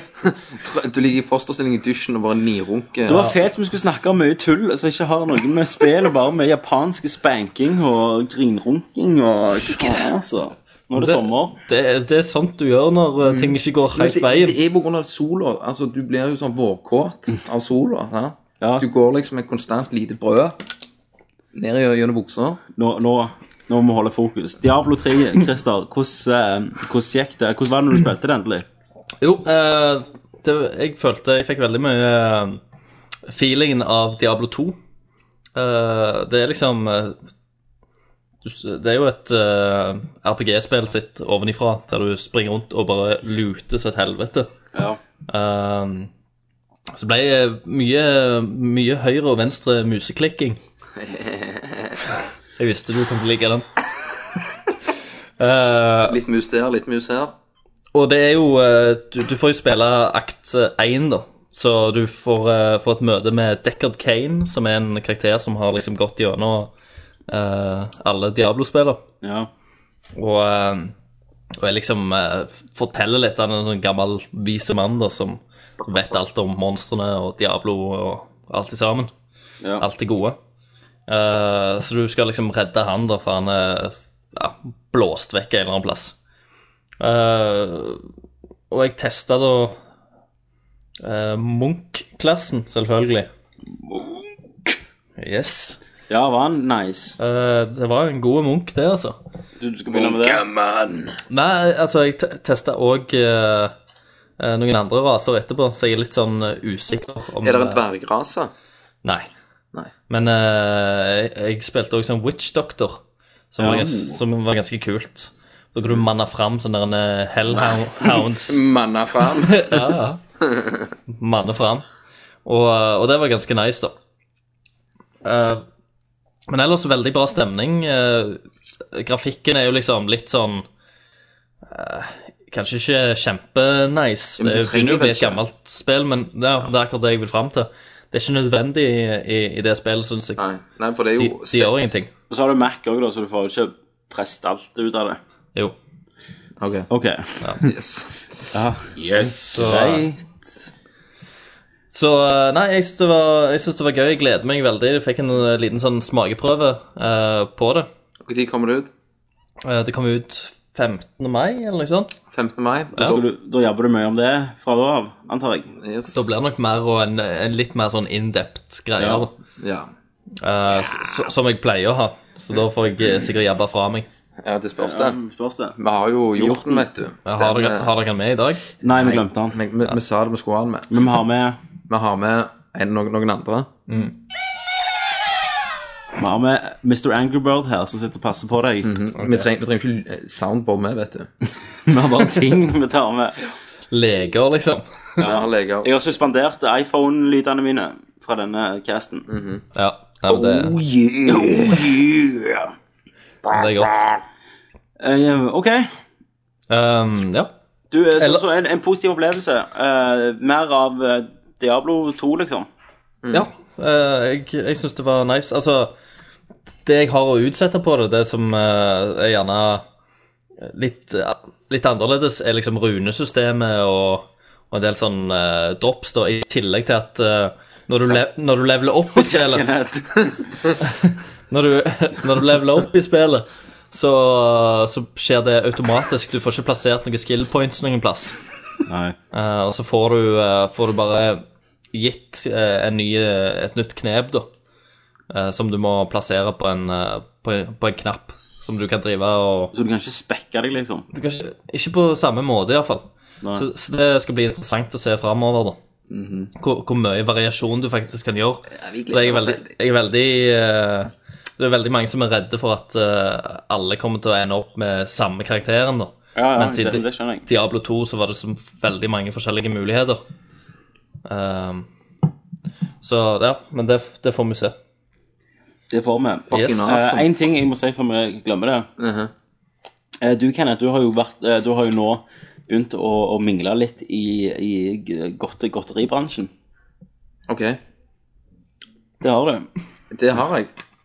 Du ligger i fosterstilling i dusjen og bare nirunker. Det var fett som vi skulle snakke om mye tull som ikke har noe med spill, og bare med japansk spanking og grinrunking og hva, altså. Nå er det sommer. Det, det er sånt du gjør når eh, ting ikke går Men helt det, veien. det er på grunn av sola. Altså, du blir jo sånn vårkåt av sola. Ja? Ja. Du går liksom med konstant lite brød ned i- gjennom buksa. nå, nå, nå må vi holde fokus. Diablo 3, Christer, hvordan, eh, hvordan gikk det? Hvordan var det når du spilte det endelig? Jo, eh, det, jeg følte jeg fikk veldig mye eh, feelingen av Diablo 2. Eh, det er liksom eh, du s- Det er jo et eh, RPG-spill sitt ovenifra, der du springer rundt og bare luter som et helvete. Eh, så ble det mye, mye høyre og venstre museklikking. Jeg visste du kom til å like den. Litt mus der, litt mus her. Og det er jo eh, Du, du får jo spille akt eh, 1, da. Så du får, eh, får et møte med Deckard Kane, som er en karakter som har liksom gått gjennom eh, alle Diablo-spiller. Ja. Og, eh, og jeg liksom eh, forteller litt av en sånn gammel vise mann da, som vet alt om monstrene og Diablo og alt i sammen. Ja. Alt det gode. Eh, så du skal liksom redde han, da, for han er ja, blåst vekk en eller annen plass. Eh, og jeg testa da eh, Munch-klassen, selvfølgelig. Munch? Yes. ja, var han nice? Eh, det var en god Munch, det, altså. Du, du skal begynne med det? Nei, altså, jeg te- testa òg eh, noen andre raser etterpå, så jeg er litt sånn eh, usikker om Er det en eh, dvergrase? Nei. Nei. Men eh, jeg, jeg spilte òg som Witch Doctor, som, var, Ja. gans- som var ganske kult. Da kunne du manne fram sånne der, eh, hellhounds. Manna fram. manne fram. Og, eh, og det var ganske nice, da. Eh, men ellers veldig bra stemning. Eh, grafikken er jo liksom litt sånn eh, kanskje ikke kjempenice. Men du Det trenger begynner jo å bli et vel ikke. gammelt spill, men det er, det er akkurat det jeg vil fram til. Det er ikke nødvendig i, i, i det spillet, syns jeg. Nei, nei, for det er De, jo de gjør ingenting. Og så har du Mac òg, da, så du får jo ikke presset alt ut av det. Jo. Ok, OK. yes. Så, Greit. så eh, nei, jeg syns det, var- jeg synes det var gøy. Jeg gleder meg veldig. Jeg fikk en eh, liten sånn smakeprøve eh, på det. Når kommer det ut? Eh, det kom ut 15. mai, eller noe sånt. 15. mai? Ja. Skal du- Da jobber du mye om det fra da av, antar jeg. Yes. Da blir det nok mer og en, en litt mer sånn in-dept greie. Ja. da. Ja. Eh, s- s- som jeg pleier å ha. Så da får jeg eh, sikkert jabba fra meg. ja, det spørs det. Ja, spørs det. Vi har jo gjort den, vet du. Eh, Har Den, dere, eh, har dere den med i dag? Nei, vi glemte han. Vi, vi, vi sa det vi skulle ha den med. Men vi har med, Vi har med en, noen, noen andre. vi har med Mr. Angerbird her, som sitter og passer på deg. Vi trenger, vi trenger ikke eh, soundboard med, vet du. Vi har bare ting vi tar med. Leger, liksom. Ja, leger. Jeg har suspendert iPhone-lydene mine fra denne casten. Ja, nei, men det, Oh, det er godt. Eh, OK. Um, ja. Du, eh, så, Eller- så en, en positiv opplevelse. Eh, mer av eh, Diablo 2, liksom. ja eh, jeg jeg syns det var nice. Altså, det jeg har å utsette på det, det som eh, er gjerne litt, eh, litt annerledes, er liksom runesystemet og, og en del sånn eh, drops, da, i tillegg til at eh, når du, lev, når du leveler opp i spillet Kenneth. når du, når du leveler opp i spillet, så, så skjer det automatisk. Du får ikke plassert noen skill points noen plass. Nei. Eh, og så får du, eh, får du bare gitt eh, en ny, eh, et nytt knep, da. eh, som du må plassere på en, eh, på, på en knapp. Som du kan drive og Så du kan ikke spekke deg, liksom. du kan ikke, ikke på samme måte, iallfall. Nei. Så, så det skal bli interessant å se framover, da. hvor, hvor mye variasjon du faktisk kan gjøre. vi gleder For jeg er oss veldig, jeg er veldig eh, Det er veldig mange som er redde for at eh, alle kommer til å ende opp med samme karakteren, da. Ja, ja, Men siden det, det skjønner jeg. Diablo 2 så var det så veldig mange forskjellige muligheter. Ehm, så ja, men det, det får vi se. Det får vi. Yes. Eh, en ting jeg må si før vi glemmer det. Eh, du, Kenneth, du har jo, vært, eh, du har jo nå begynt å, å mingle litt i, i g- godte, godteribransjen. Ok, Det har du. det har jeg.